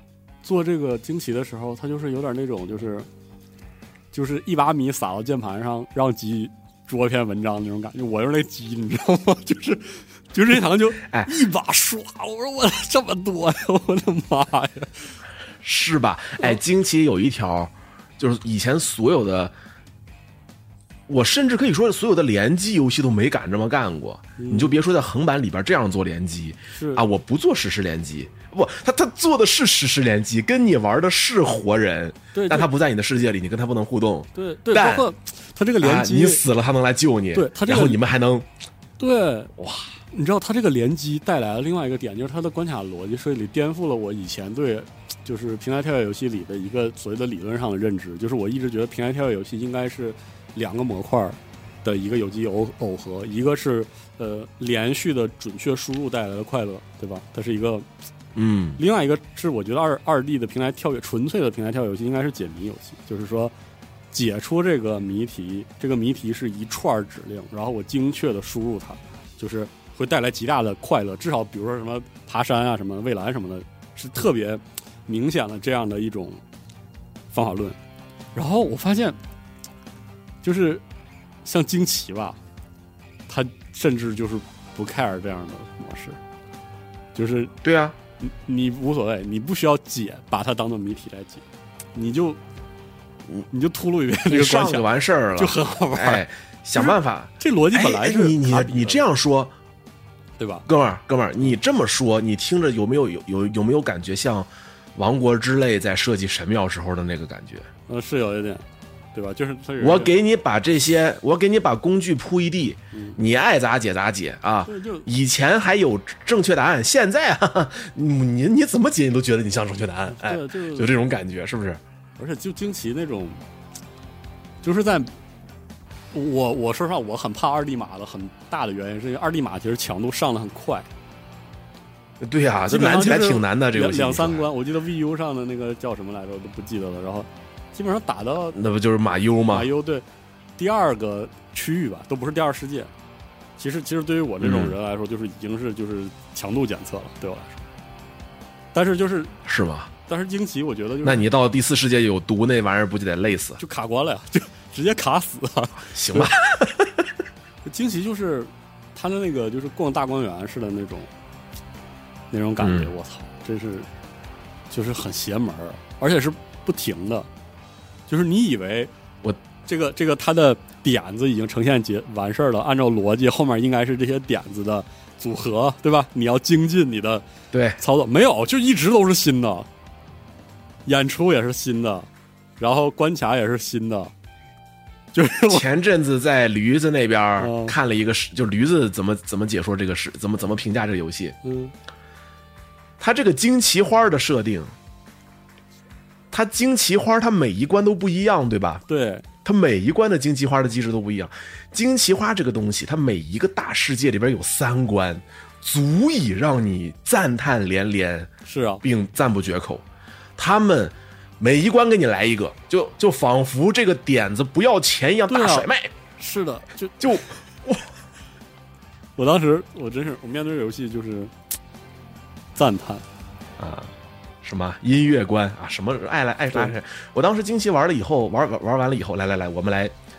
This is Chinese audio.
做这个惊奇的时候，它就是有点那种就是就是一把米撒到键盘上，让鸡捉一篇文章那种感觉。我就是那鸡，你知道吗？ 就是就是任天堂就哎一把刷，我说我这么多呀，我的妈呀！是吧？嗯哎，惊奇有一条，就是以前所有的，我甚至可以说所有的联机游戏都没敢这么干过。嗯你就别说在横版里边这样做联机是啊，我不做实时联机，不，他他做的是实时联机，跟你玩的是活人，对但就他不在你的世界里，你跟他不能互动。对对，包但括他这个啊联机，你死了他能来救你，对他这个然后你们还能对，哇，你知道它这个联机带来了另外一个点，就是它的关卡逻辑设计颠覆了我以前对就是平台跳跃游戏里的一个所谓的理论上的认知，就是我一直觉得平台跳跃游戏应该是两个模块儿的一个有机耦耦合，一个是呃连续的准确输入带来的快乐，对吧？它是一个嗯另外一个是我觉得二二 D 的平台跳跃，纯粹的平台跳跃游戏应该是解谜游戏，就是说解出这个谜题，这个谜题是一串儿指令，然后我精确的输入它，就是会带来极大的快乐。至少比如说什么爬山啊、什么蔚蓝什么的，是特别明显的这样的一种方法论。然后我发现，就是像惊奇吧，他甚至就是不 care 这样的模式，就是对啊，你你无所谓，你不需要解，把它当做谜题来解，你就你就秃噜一遍这嗯你个关上就卡，完事儿了，就很好玩。哎，想办法。这逻辑本来哎是你你卡比的你这样说，对吧？哥们儿，哥们儿，你这么说，你听着有没有有有有没有感觉像《王国之泪》在设计神庙时候的那个感觉？呃，是有一点，对吧？就是它有一我点给你把这些，我给你把工具铺一地，你爱咋解咋解啊！对就以前还有正确答案，现在哈、哈， 你你你怎么解你都觉得你像正确答案，哎，对就就这种感觉是不是？而且就惊奇那种，就是在我我说实话，我很怕二 D 码的很大的原因是因为二 D 码其实强度上的很快，对呀、基这本上难起来就是挺难的，这个游两戏两你说三关，我记得 VU 上的那个叫什么来着，我都不记得了。然后基本上打到那不就是马优吗马？优对第二个区域吧，都不是第二世界。其实，其实对于我这种人来说，就是已经是就是强度检测了，对我来说。但是就是，是吗？但是惊奇，我觉得就是那你到第四世界有毒那玩意儿，不就得累死？就卡关了呀，就直接卡死啊！行吧，惊奇就是他的那个就是逛大观园似的那种那种感觉，嗯我操，真是就是很邪门儿，而且是不停的，就是你以为我这个这个他的点子已经呈现结完事儿了，按照逻辑后面应该是这些点子的组合，对吧？你要精进你的对，操作，没有，就一直都是新的，演出也是新的，然后关卡也是新的，就是我 前阵子在驴子那边嗯儿看了一个，视，就驴子怎么怎么解说这个事，怎么怎么评价这个游戏。嗯它这个惊奇花的设定，它惊奇花它每一关都不一样，对吧？对。它每一关的惊奇花的机制都不一样。惊奇花这个东西，它每一个大世界里边有三关，足以让你赞叹连连，是啊，并赞不绝口。他们每一关给你来一个，就就仿佛这个点子不要钱一样对大啊甩卖，是的，就就我当时我真是我面对这游戏就是赞叹，啊，什么音乐观啊，什么爱来爱啥对谁。我当时惊奇玩了以后，玩玩玩完了以后，来来来，我们来